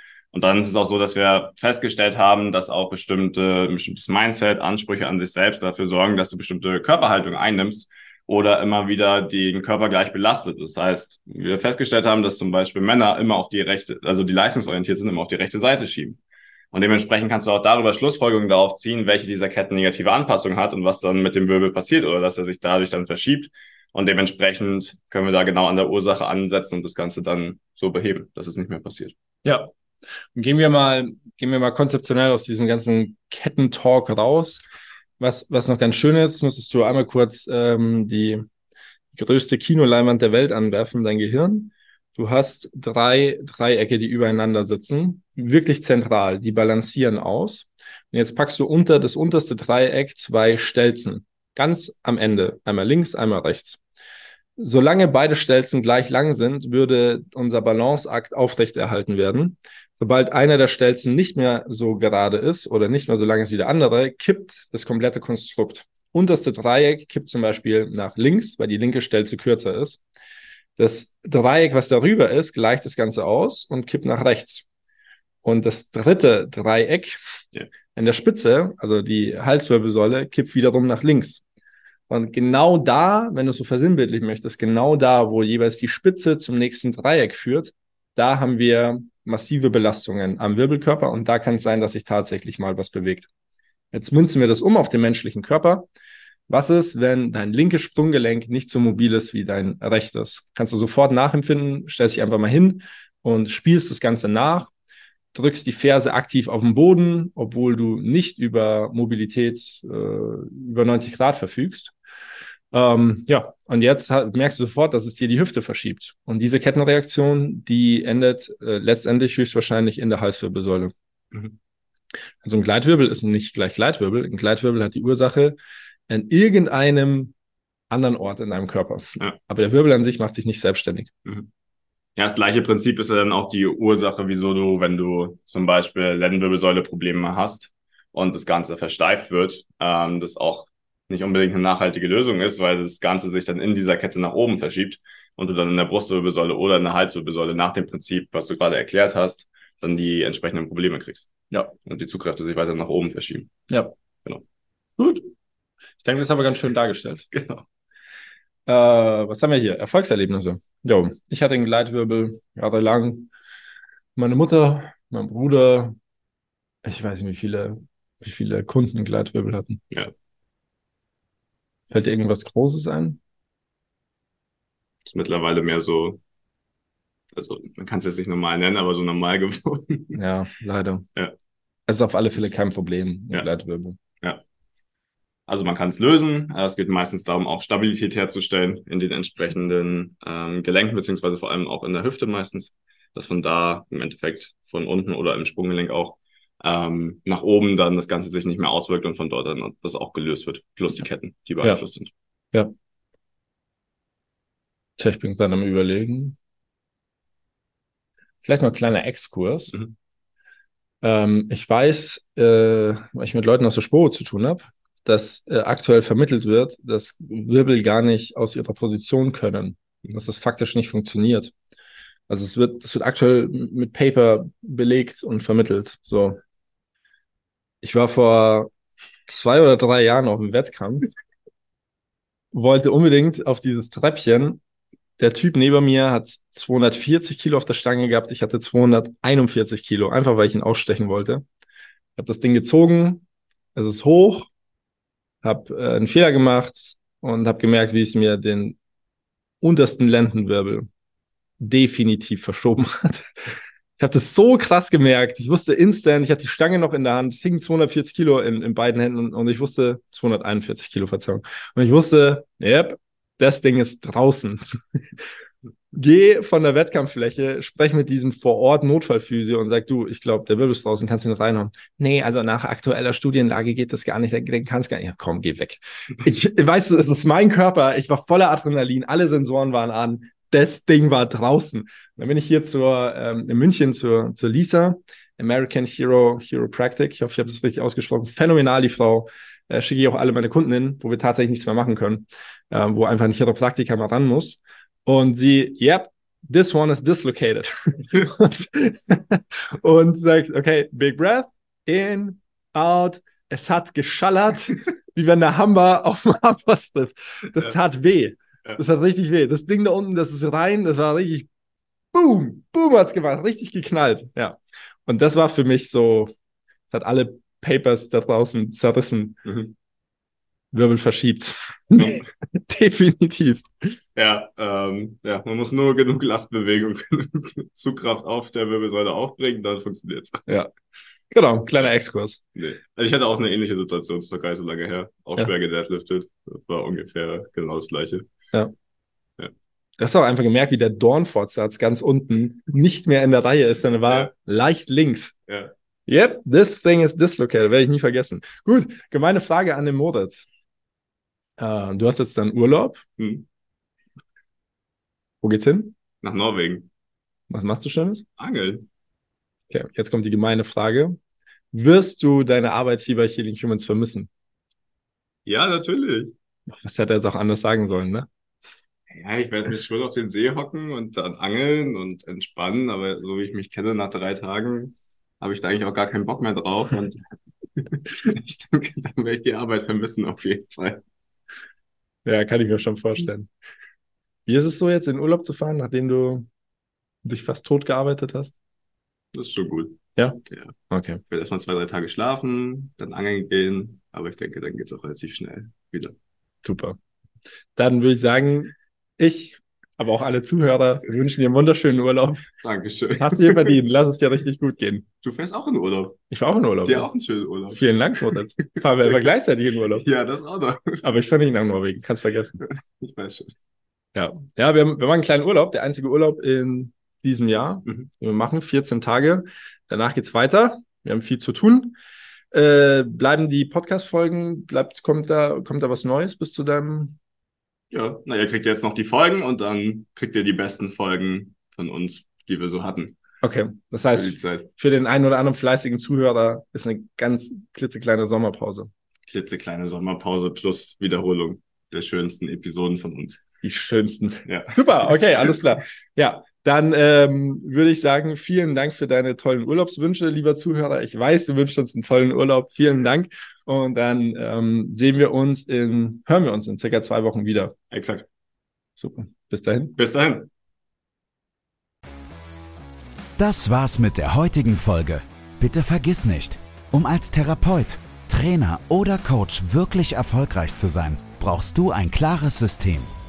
Und dann ist es auch so, dass wir festgestellt haben, dass auch bestimmte, bestimmtes Mindset, Ansprüche an sich selbst dafür sorgen, dass du bestimmte Körperhaltung einnimmst oder immer wieder den Körper gleich belastet. Das heißt, wir festgestellt haben, dass zum Beispiel Männer immer auf die rechte, also die leistungsorientiert sind, immer auf die rechte Seite schieben. Und dementsprechend kannst du auch darüber Schlussfolgerungen darauf ziehen, welche dieser Ketten negative Anpassung hat und was dann mit dem Wirbel passiert oder dass er sich dadurch dann verschiebt. Und dementsprechend können wir da genau an der Ursache ansetzen und das Ganze dann so beheben, dass es nicht mehr passiert. Ja, Gehen wir mal, gehen wir mal konzeptionell aus diesem ganzen Kettentalk raus. Was, was noch ganz schön ist, müsstest du einmal kurz ähm, die größte Kinoleinwand der Welt anwerfen, dein Gehirn. Du hast drei Dreiecke, die übereinander sitzen, wirklich zentral, die balancieren aus. Und jetzt packst du unter das unterste Dreieck zwei Stelzen, ganz am Ende, einmal links, einmal rechts. Solange beide Stelzen gleich lang sind, würde unser Balanceakt aufrechterhalten werden. Sobald einer der Stelzen nicht mehr so gerade ist oder nicht mehr so lang ist wie der andere, kippt das komplette Konstrukt. Unterste Dreieck kippt zum Beispiel nach links, weil die linke Stelze kürzer ist. Das Dreieck, was darüber ist, gleicht das Ganze aus und kippt nach rechts. Und das dritte Dreieck ja. in der Spitze, also die Halswirbelsäule, kippt wiederum nach links. Und genau da, wenn du es so versinnbildlich möchtest, genau da, wo jeweils die Spitze zum nächsten Dreieck führt, da haben wir massive Belastungen am Wirbelkörper und da kann es sein, dass sich tatsächlich mal was bewegt. Jetzt münzen wir das um auf den menschlichen Körper. Was ist, wenn dein linkes Sprunggelenk nicht so mobil ist wie dein rechtes? Kannst du sofort nachempfinden, stellst dich einfach mal hin und spielst das Ganze nach, drückst die Ferse aktiv auf den Boden, obwohl du nicht über Mobilität äh, über 90 Grad verfügst. Ähm, ja, und jetzt merkst du sofort, dass es dir die Hüfte verschiebt. Und diese Kettenreaktion, die endet äh, letztendlich höchstwahrscheinlich in der Halswirbelsäule. Mhm. Also ein Gleitwirbel ist nicht gleich Gleitwirbel. Ein Gleitwirbel hat die Ursache an irgendeinem anderen Ort in deinem Körper. Ja. Aber der Wirbel an sich macht sich nicht selbstständig. Mhm. Ja, das gleiche Prinzip ist ja dann auch die Ursache, wieso du, wenn du zum Beispiel Lendenwirbelsäule-Probleme hast und das Ganze versteift wird, ähm, das auch nicht unbedingt eine nachhaltige Lösung ist, weil das Ganze sich dann in dieser Kette nach oben verschiebt und du dann in der Brustwirbelsäule oder in der Halswirbelsäule nach dem Prinzip, was du gerade erklärt hast, dann die entsprechenden Probleme kriegst. Ja. Und die Zugkräfte sich weiter nach oben verschieben. Ja. Genau. Gut. Ich denke, das haben wir ganz schön dargestellt. Genau. Äh, was haben wir hier? Erfolgserlebnisse. Jo, ich hatte einen Gleitwirbel jahrelang. Meine Mutter, mein Bruder, ich weiß nicht, wie viele, wie viele Kunden Gleitwirbel hatten. Ja. Fällt dir irgendwas Großes ein? Ist mittlerweile mehr so, also man kann es jetzt nicht normal nennen, aber so normal geworden. Ja, leider. Ja. Es ist auf alle Fälle kein Problem, ein Ja. Gleitwirbel. Also man kann es lösen. Es geht meistens darum, auch Stabilität herzustellen in den entsprechenden ähm, Gelenken, beziehungsweise vor allem auch in der Hüfte meistens, dass von da im Endeffekt von unten oder im Sprunggelenk auch ähm, nach oben dann das Ganze sich nicht mehr auswirkt und von dort dann das auch gelöst wird, plus die Ketten, die beeinflusst sind. Tja, ich bin gerade am Überlegen. Vielleicht noch ein kleiner Exkurs. Mhm. Ähm, ich weiß, äh, weil ich mit Leuten aus der Sporo zu tun habe, dass äh, aktuell vermittelt wird, dass Wirbel gar nicht aus ihrer Position können, dass das faktisch nicht funktioniert. Also es wird, es wird aktuell mit Paper belegt und vermittelt. So. Ich war vor zwei oder drei Jahren auf dem Wettkampf, wollte unbedingt auf dieses Treppchen. Der Typ neben mir hat 240 Kilo auf der Stange gehabt. Ich hatte 241 Kilo, einfach weil ich ihn ausstechen wollte. Habe das Ding gezogen, es ist hoch, habe äh, einen Fehler gemacht und habe gemerkt, wie es mir den untersten Lendenwirbel definitiv verschoben hat. Ich habe das so krass gemerkt. Ich wusste instant, ich hatte die Stange noch in der Hand, es hing 240 Kilo in, in beiden Händen und, und ich wusste 241 Kilo Verzeihung. Und ich wusste, yep, das Ding ist draußen. Geh von der Wettkampffläche, sprech mit diesem vor Ort Notfallphysio und sag, du, ich glaube, der Wirbel ist draußen, kannst du nicht reinhauen. Nee, also nach aktueller Studienlage geht das gar nicht, den kannst gar nicht. Ja, komm, geh weg. Ich, weißt du, es ist mein Körper, ich war voller Adrenalin, alle Sensoren waren an, das Ding war draußen. Dann bin ich hier zur, ähm, in München zur, zur Lisa, American Hero Chiropractic. Ich hoffe, ich habe das richtig ausgesprochen. Phänomenal, die Frau. Äh, schicke ich auch alle meine Kunden hin, wo wir tatsächlich nichts mehr machen können, äh, wo einfach ein Chiropraktiker mal ran muss. Und sie, yep, this one is dislocated. und, und sagt, okay, big breath, in, out. Es hat geschallert, wie wenn der Hammer auf dem Hammer trifft. Das tat weh. Ja. Das hat richtig weh. Das Ding da unten, das ist rein, das war richtig, boom, boom hat's gemacht, richtig geknallt. Ja. Und das war für mich so, es hat alle Papers da draußen zerrissen. Mhm. Wirbel verschiebt. Ja. Definitiv. Ja, ähm, ja, man muss nur genug Lastbewegung, genug Zugkraft auf der Wirbelsäule aufbringen, dann funktioniert's. Genau, kleiner Exkurs. Nee. Also ich hatte auch eine ähnliche Situation, das ist doch gar nicht so lange her. Auch Ja. schwer gedeadliftet. Das war ungefähr genau das gleiche. Du hast auch einfach gemerkt, wie der Dornfortsatz ganz unten nicht mehr in der Reihe ist, sondern war Ja. leicht links. Ja. Yep, this thing is dislocated, werde ich nie vergessen. Gut, gemeine Frage an den Moritz. Äh, du hast jetzt dann Urlaub. Hm. Wo geht's hin? Nach Norwegen. Was machst du Schönes? Angeln. Okay, jetzt kommt die gemeine Frage. Wirst du deine Arbeit hier bei Healing Humans vermissen? Ja, natürlich. Was hätte er jetzt auch anders sagen sollen, ne? Ja, ich werde mich schon auf den See hocken und dann angeln und entspannen, aber so wie ich mich kenne, nach drei Tagen habe ich da eigentlich auch gar keinen Bock mehr drauf und ich denke, dann werde ich die Arbeit vermissen auf jeden Fall. Ja, kann ich mir schon vorstellen. Wie ist es so, jetzt in Urlaub zu fahren, nachdem du dich fast tot gearbeitet hast? Das ist schon gut. Okay. Ich werde erstmal zwei, drei Tage schlafen, dann angeln gehen, aber ich denke, dann geht's auch relativ schnell wieder. Super. Dann würde ich sagen, ich, aber auch alle Zuhörer wünschen dir einen wunderschönen Urlaub. Dankeschön. Hast du dir verdient. Lass es dir richtig gut gehen. Du fährst auch in Urlaub. Ich war auch in Urlaub. Dir auch einen schönen Urlaub. Vielen Dank, Moritz. Fahren wir aber gleichzeitig in Urlaub. Ja, das auch noch. Aber ich fahre nicht nach Norwegen. Kannst vergessen. Ich weiß schon. Ja. Ja, wir, haben, wir machen einen kleinen Urlaub. Der einzige Urlaub in diesem Jahr. Mhm. Den wir machen 14 Tage. Danach geht's weiter. Wir haben viel zu tun. Äh, bleiben die Podcast-Folgen? Bleibt, kommt da, kommt da was Neues bis zu deinem? Ja, na, ihr kriegt jetzt noch die Folgen und dann kriegt ihr die besten Folgen von uns, die wir so hatten. Okay, das für heißt, Zeit. für den einen oder anderen fleißigen Zuhörer ist eine ganz klitzekleine Sommerpause. Klitzekleine Sommerpause plus Wiederholung der schönsten Episoden von uns. Die schönsten. Ja. Super, okay, alles klar. Ja, dann ähm, würde ich sagen, vielen Dank für deine tollen Urlaubswünsche, lieber Zuhörer. Ich weiß, du wünschst uns einen tollen Urlaub. Vielen Dank. Und dann ähm, sehen wir uns in, hören wir uns in circa zwei Wochen wieder. Exakt. Super. Bis dahin. Bis dahin. Das war's mit der heutigen Folge. Bitte vergiss nicht, um als Therapeut, Trainer oder Coach wirklich erfolgreich zu sein, brauchst du ein klares System.